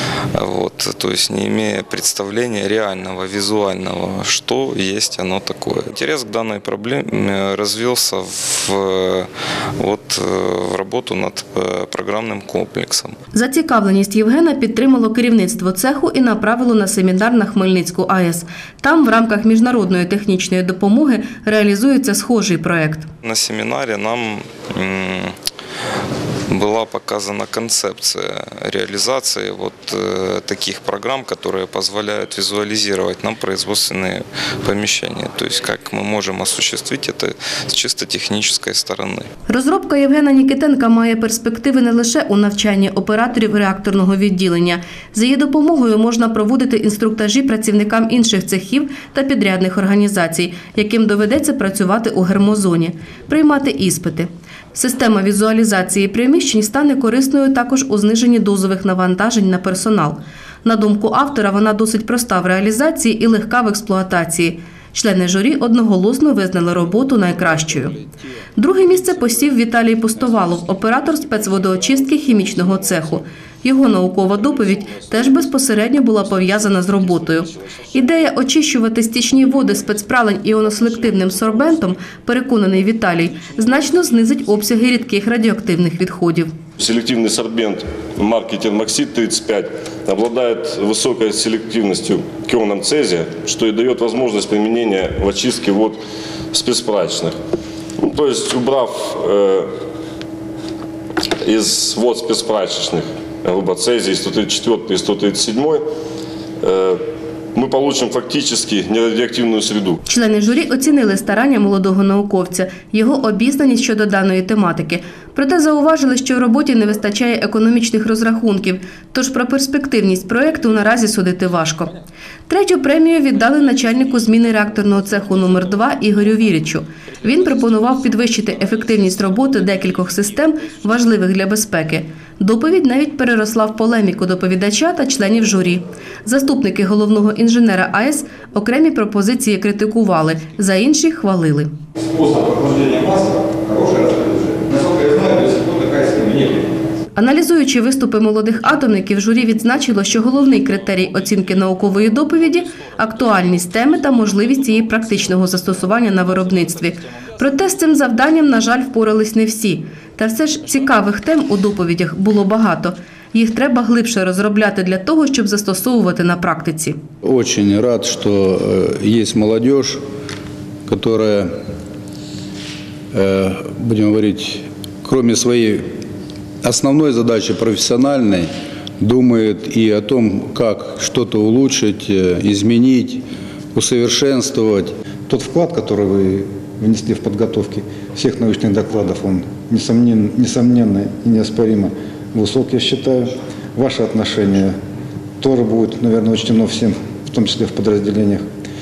Вот, то есть не имея представления реального, визуального, что есть оно такое. Интерес к данной проблеме развился в, вот, в роботу над програмним комплексом. Зацікавленість Євгена підтримало керівництво цеху і направило на семінар на Хмельницьку АЕС. Там в рамках міжнародної технічної допомоги реалізується схожий проект. На семінарі нам была показана концепция реализации вот э, таких программ, которые позволяют визуализировать нам производственные помещения. То есть как мы можем осуществить это с чисто технической стороны. Розробка Євгена Нікітенка має перспективи не лише у навчанні операторів реакторного відділення. За її допомогою можна проводити інструктажі працівникам інших цехів та підрядних організацій, яким доведеться працювати у гермозоні, приймати іспити. Система візуалізації приміщень стане корисною також у зниженні дозових навантажень на персонал. На думку автора, вона досить проста в реалізації і легка в експлуатації. Члени журі одноголосно визнали роботу найкращою. Друге місце посів Віталій Пустовалов, оператор спецводоочистки хімічного цеху. Його наукова доповідь теж безпосередньо була пов'язана з роботою. Ідея очищувати стічні води спецпралень іоноселективним сорбентом, переконаний Віталій, значно знизить обсяги рідких радіоактивних відходів. Селективний сорбент марки Термоксид 35 обладает высокой селективностью к ионам цезия, что и дает возможность в очистке вод спецпрачных. Ну, то есть убрав э, вод спецпрачечных грубо цезий 134 и 137, э, мы получим фактически нерадиоактивную среду. Члени журі оцінили старання молодого науковця, його обізнаність щодо даної тематики. Проте зауважили, що в роботі не вистачає економічних розрахунків, тож про перспективність проєкту наразі судити важко. Третю премію віддали начальнику зміни реакторного цеху номер 2 Ігорю Вірічу. Він пропонував підвищити ефективність роботи декількох систем, важливих для безпеки. Доповідь навіть переросла в полеміку доповідача та членів журі. Заступники головного інженера АЕС окремі пропозиції критикували, за інші хвалили. способ охлаждения масла хорошее расположение. Насколько я знаю, до сих пор такая схема не. Аналізуючи виступи молодих атомників, журі відзначило, що головний критерій оцінки наукової доповіді актуальність теми та можливість її практичного застосування на виробництві. Проте з цим завданням, на жаль, впорались не всі. Та все ж цікавих тем у доповідях було багато. Їх треба глибше розробляти для того, щоб застосовувати на практиці. Дуже рад, що е, є молодь, яка, е, будемо говорити, крім своєї основної задачі професіональної, думає і о том, як щось улучшити, е, змінити, усовершенствувати. Тот вклад, який ви внесли в подготовке всех научных докладов. Он, несомненно, несомненно и неоспоримо высок, я считаю. Ваше отношение тоже будет, наверное, учтено всем, в том числе в подразделениях.